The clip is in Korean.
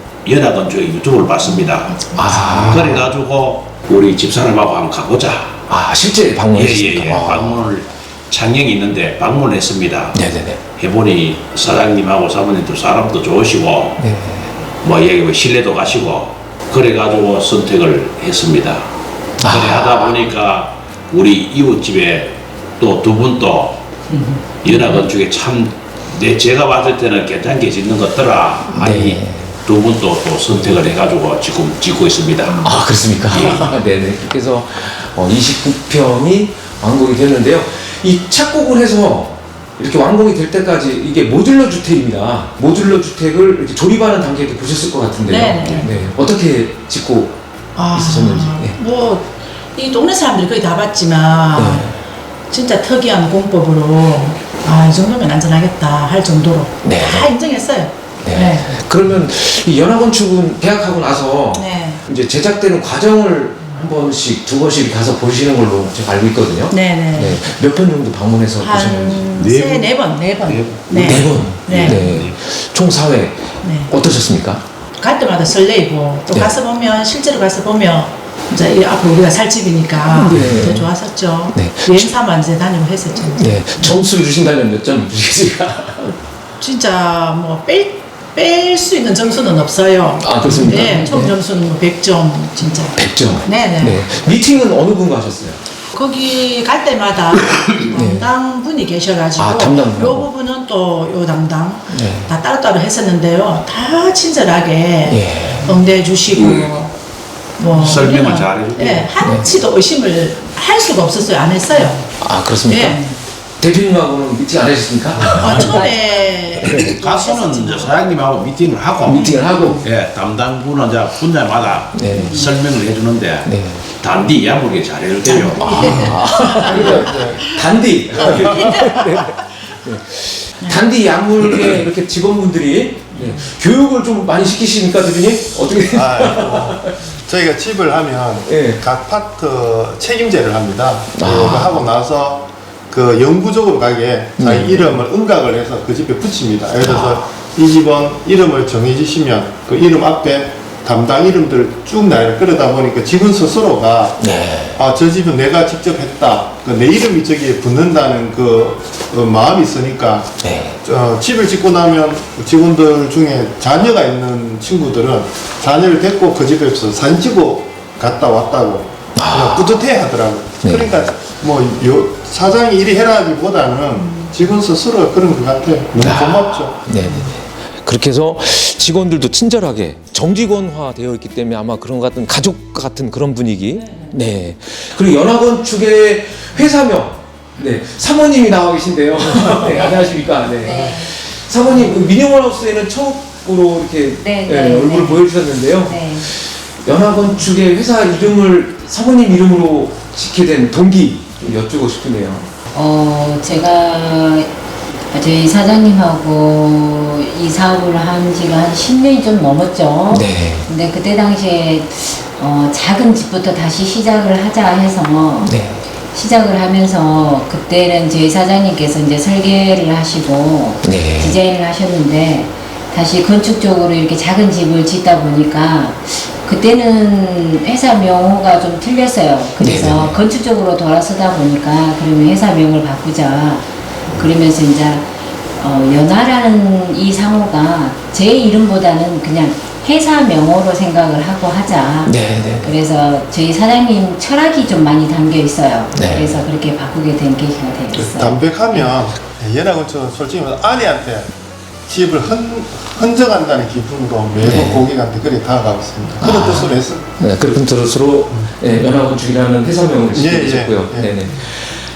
연화 건축의 유튜브를 봤습니다 아. 그래가지고 우리 집사람하고 한번 가보자 아, 실제 방문하셨습니까? 예 예 예 아. 방문을 창녕이 있는데 방문했습니다 네네네. 해보니 사장님하고 사모님도 사람도 좋으시고 네. 뭐 여기 뭐 실내도 가시고 그래가지고 선택을 했습니다 그래 아. 하다 보니까 우리 이웃집에 또 두 분도 연화 건축에 참 내 제가 봤을 때는 괜찮게 짓는 것더라 아니 네. 두 분도 또 선택을 해가지고 지금 짓고 있습니다 아, 그렇습니까? 네네. 그래서 어, 29평이 완공이 됐는데요. 이 착공을 해서 이렇게 완공이 될 때까지 이게 모듈러 주택입니다. 모듈러 주택을 이렇게 조립하는 단계도 보셨을 것 같은데요. 네네. 네. 어떻게 짓고 있으셨는지. 네. 뭐, 이 동네 사람들이 거의 다 봤지만, 네. 진짜 특이한 공법으로, 아, 이 정도면 안전하겠다 할 정도로 네. 다 인정했어요. 네. 네. 그러면 이 연합건축은 계약하고 나서 네. 이제 제작되는 과정을 한 번씩 두 번씩 가서 보시는 걸로 제가 알고 있거든요. 네 네. 네. 몇편 정도 방문해서 보셨는지. 한네 세, 번? 네 번, 네 번. 네 번. 네. 네 번. 네. 총 4회. 네. 어떠셨습니까? 갈 때마다 설레이고 또 네. 가서 보면 실제로 가서 보면 이제 이 앞으로 우리가 살 집이니까 네. 더 좋았었죠. 네. 여행 삼아 이제 다니고 했었죠. 네. 점수를 주신다면 몇 점 주시겠습니까? 진짜 뭐뺄수 있는 점수는 없어요. 아, 그렇습니까? 네, 총 네. 점수는 뭐 100점 진짜. 100점. 네네. 미팅은 어느 분과 하셨어요? 거기 갈 때마다 담당 분이 계셔가지고 네. 아, 담당 분. 요 부분은 또 요 담당 네. 다 따로따로 했었는데요. 다 친절하게 예. 응대해 주시고 뭐 설명을 우리는, 잘 해주고. 예, 한치도 의심을 할 수가 없었어요. 안 했어요. 아, 그렇습니까? 예. 대표님하고는 미팅 안 하셨습니까? 아, 처음에 가서는 이제 사장님하고 미팅을 하고 미팅을 하고. 예, 담당 분은 이제 분야마다 네. 설명을 해주는데 네. 단디 야물게 잘 해주대요. 아, 그러니까 단디. 네. 단디 약물에 이렇게 직원분들이 네. 교육을 좀 많이 시키십니까, 대표님? 어떻게? 아, 저희가 집을 하면 예. 각 파트 책임제를 합니다. 아. 그거 하고 나서 그 영구적으로 가게 자기 네. 이름을 응각을 해서 그 집에 붙입니다. 예를 들어서 아. 이 집은 이름을 정해주시면 그 이름 앞에 담당 이름들 쭉 나열을 끌어다 보니까 직원 스스로가 네. 아, 저 집은 내가 직접 했다. 그내 이름이 저기에 붙는다는 그 어, 마음이 있으니까 네. 어, 집을 짓고 나면 직원들 중에 자녀가 있는 친구들은 자녀를 데리고 그 집에서 사진 찍고 갔다 왔다고 그냥 뿌듯해 하더라고요. 네. 그러니까 뭐 요, 사장이 이리 해라기보다는 직원 스스로가 그런 것 같아요. 너무 아. 고맙죠. 네네네. 그렇게 해서 직원들도 친절하게 정직원화 되어 있기 때문에 아마 그런 것 같은 가족 같은 그런 분위기. 네. 그리고 연합건축의 회사명. 네. 사모님이 나와 계신데요. 네, 안녕하십니까. 네. 사모님, 그 미니멀하우스에는 처음으로 이렇게 네, 네, 네, 얼굴을 네. 보여주셨는데요. 네. 연합건축의 회사 이름을 사모님 이름으로 짓게 된 동기 좀 여쭈고 싶으네요. 어, 제가 저희 사장님하고 이 사업을 한 지가 한 10년이 좀 넘었죠. 네. 근데 그때 당시에 어, 작은 집부터 다시 시작을 하자 해서 네. 시작을 하면서 그때는 저희 사장님께서 이제 설계를 하시고 네. 디자인을 하셨는데 다시 건축 쪽으로 이렇게 작은 집을 짓다 보니까 그때는 회사 명호가 좀 틀렸어요. 그래서 네네네. 건축 쪽으로 돌아서다 보니까 그러면 회사 명을 바꾸자. 그러면서 이제 어, 연하라는 이 상호가 제 이름보다는 그냥 회사 명호로 생각을 하고 하자. 네, 네. 그래서 저희 사장님 철학이 좀 많이 담겨 있어요. 네. 그래서 그렇게 바꾸게 된 계기가 그 되었어요. 담백하면 연합건축은 솔직히 말해서 아내한테 집을 헌, 헌정한다는 기분으로 매번 네. 고객한테 그렇게 다가가고 있습니다. 그런 아. 뜻으로 했습니다. 네, 그렇게 들을수록 네, 연합건축이라는 회사명을 예, 예, 되셨고요. 예. 네네.